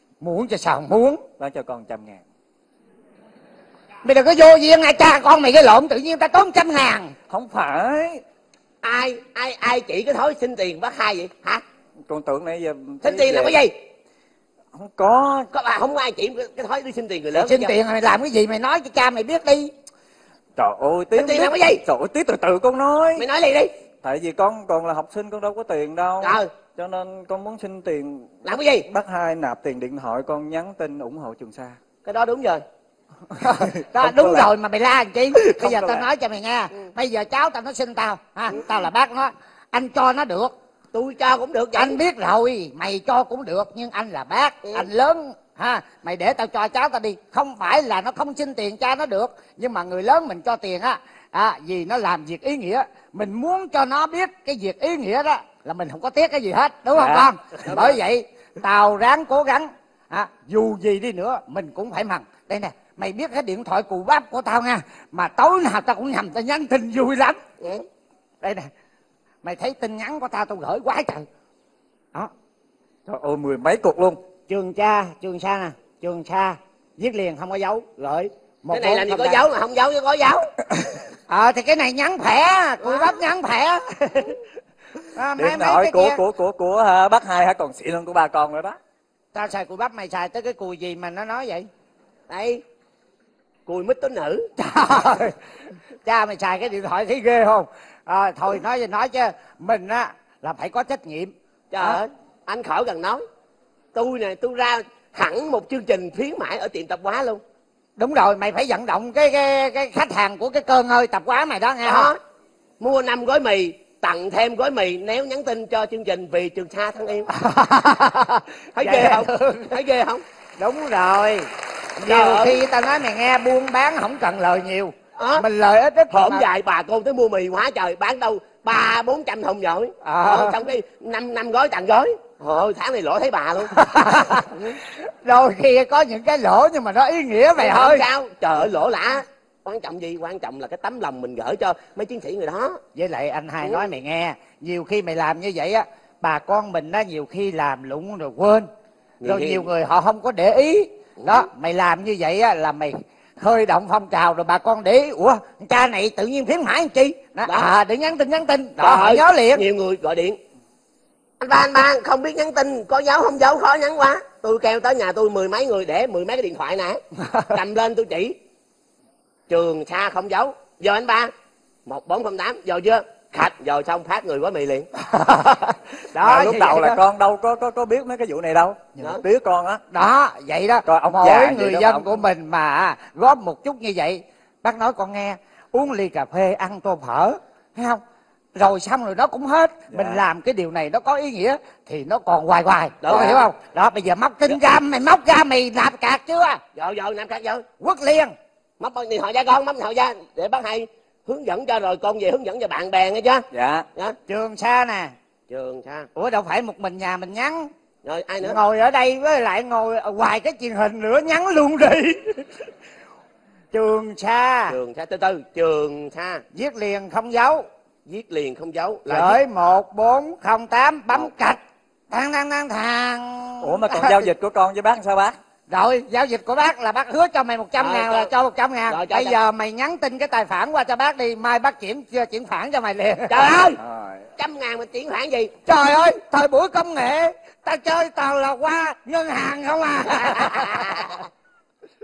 Muốn cho sao muốn? Bác cho con trăm ngàn mày đừng có vô duyên ngay cha con mày cái lộn tự nhiên ta tốn trăm ngàn. Không phải. Ai ai ai chỉ cái thói xin tiền bác hai vậy hả? Con tưởng nãy giờ xin tiền là cái gì? Không có. Có bà không có ai chỉ cái- thói đi xin tiền người lớn xin tiền mày làm cái gì mày nói cho cha mày biết đi. Trời ơi tiếng tiền làm cái gì? trời ơi tiếng từ từ con nói. Mày nói liền đi. Tại vì con còn là học sinh con đâu có tiền đâu. Ờ. cho nên con muốn xin tiền làm cái gì? bác hai nạp tiền điện thoại con nhắn tin ủng hộ trường sa. Cái đó đúng rồi đó đúng làm. rồi mà mày la làm chi? Bây giờ tao làm. nói cho mày nghe. Bây giờ cháu tao nó xin tao. Ha tao là bác nó. Anh cho nó được. Tôi cho cũng được vậy. Anh biết rồi. Mày cho cũng được nhưng anh là bác. Ừ. anh lớn. Ha mày để tao cho cháu tao đi. Không phải là nó không xin tiền cha nó được nhưng mà người lớn mình cho tiền á. À, vì nó làm việc ý nghĩa. Mình muốn cho nó biết cái việc ý nghĩa đó là mình không có tiếc cái gì hết đúng không Dạ. con? Bởi vậy tao ráng cố gắng. À, dù gì đi nữa mình cũng phải mừng đây nè mày biết cái điện thoại cù bắp của tao nha. Mà tối nào tao cũng nhầm tao nhắn tin vui lắm. Đây nè. Mày thấy tin nhắn của tao tao gửi quá trời. Đó. Trời ơi mười mấy cuộc luôn. Trường cha trường sa nè. Trường sa. Viết liền không có dấu. Gửi. Một cái này làm gì có dấu mà không dấu chứ có dấu. Ờ thì cái này nhắn thẻ. Cùi bắp nhắn thẻ. À, mấy, điện thoại của của của của hả, bác hai hả? Còn xịn hơn của ba con nữa đó. Tao xài cùi bắp mày xài tới cái cùi gì mà nó nói vậy? Đây cùi mít tối nữ. Trời cha mày xài cái điện thoại thấy ghê không? À, thôi nói gì nói chứ mình á là phải có trách nhiệm. Trời Đó. ơi anh khỏi cần nói. Tôi nè tôi ra hẳn một chương trình khuyến mãi ở tiệm tạp hóa luôn. Đúng rồi mày phải vận động cái cái cái khách hàng của cái cơn hơi tập quá mày đó nghe không? Đó mua năm gói mì tặng thêm gói mì nếu nhắn tin cho chương trình vì trường sa thân yêu. Thấy Vậy ghê không? Thấy ghê không? Đúng rồi Trời nhiều ơi. khi tao nói mày nghe buôn bán không cần lời nhiều. Ờ. mình lời ít ít hổm dài bà con tới mua mì quá trời bán đâu? Ba bốn trăm thùng rồi. À. ờ, xong cái năm năm gói tặng gói. Thôi tháng này lỗ thấy bà luôn. Đôi khi có những cái lỗ nhưng mà nó ý nghĩa mày ơi. sao. Trời ơi lỗ lã. Quan trọng gì? Quan trọng là cái tấm lòng mình gửi cho mấy chiến sĩ người đó. Với lại anh hai Ừ. nói mày nghe nhiều khi mày làm như vậy á bà con mình á nhiều khi làm lụng rồi quên. Rồi khi- nhiều người họ không có để ý đó mày làm như vậy á là mày khơi động phong trào rồi bà con để ý. Ủa cha này tự nhiên mãi làm chi? Đó, Đó. à đừng nhắn tin nhắn tin. Đó họ nhớ liền. nhiều người gọi điện. Anh ba anh ba không biết nhắn tin có dấu không dấu khó nhắn quá. Tôi kêu tới nhà tôi mười mấy người để mười mấy cái điện thoại nè. Cầm lên tôi chỉ. Trường xa không dấu. Giờ anh ba. Một bốn không tám. Giờ chưa khạch giờ xong phát người gói mì liền. Đó mà lúc đầu là đó. con đâu có có có biết mấy cái vụ này đâu. Đó. đứa con á. Đó vậy đó. Rồi ông mỗi già người đó, dân ông- của mình mà góp một chút như vậy. Bác nói con nghe uống ly cà phê ăn tô phở thấy không? Rồi xong rồi nó cũng hết. Mình làm cái điều này nó có ý nghĩa thì nó còn hoài hoài. Đúng rồi. hiểu không? Đó bây giờ móc tin ra mày móc ra mày nạp cạc chưa? Giờ giờ nam cắt giờ quất liền. Móc điện thoại ra con móc điện thoại ra để bác hay hướng dẫn cho rồi con về hướng dẫn cho bạn bè nghe chưa dạ. Đó. trường sa nè. Trường xa ủa đâu phải một mình nhà mình nhắn. Rồi ai nữa? Ngồi ở đây với lại ngồi ở ngoài cái truyền hình nữa nhắn luôn đi. Trường sa. Trường xa từ từ trường xa viết liền không dấu viết liền không dấu là gửi một bốn không tám bấm cạch. Thang thang thang thang. Ủa mà còn giao dịch của con với bác sao bác rồi giao dịch của bác là bác hứa cho mày 100 Rồi, ngàn là cho 100 ngàn. Rồi, bây giờ mày nhắn tin cái tài khoản qua cho bác đi mai bác chuyển chuyển khoản cho mày liền. Trời ơi! Rồi. trăm ngàn mà chuyển khoản gì? Trời ơi thời buổi công nghệ ta chơi toàn là qua ngân hàng không à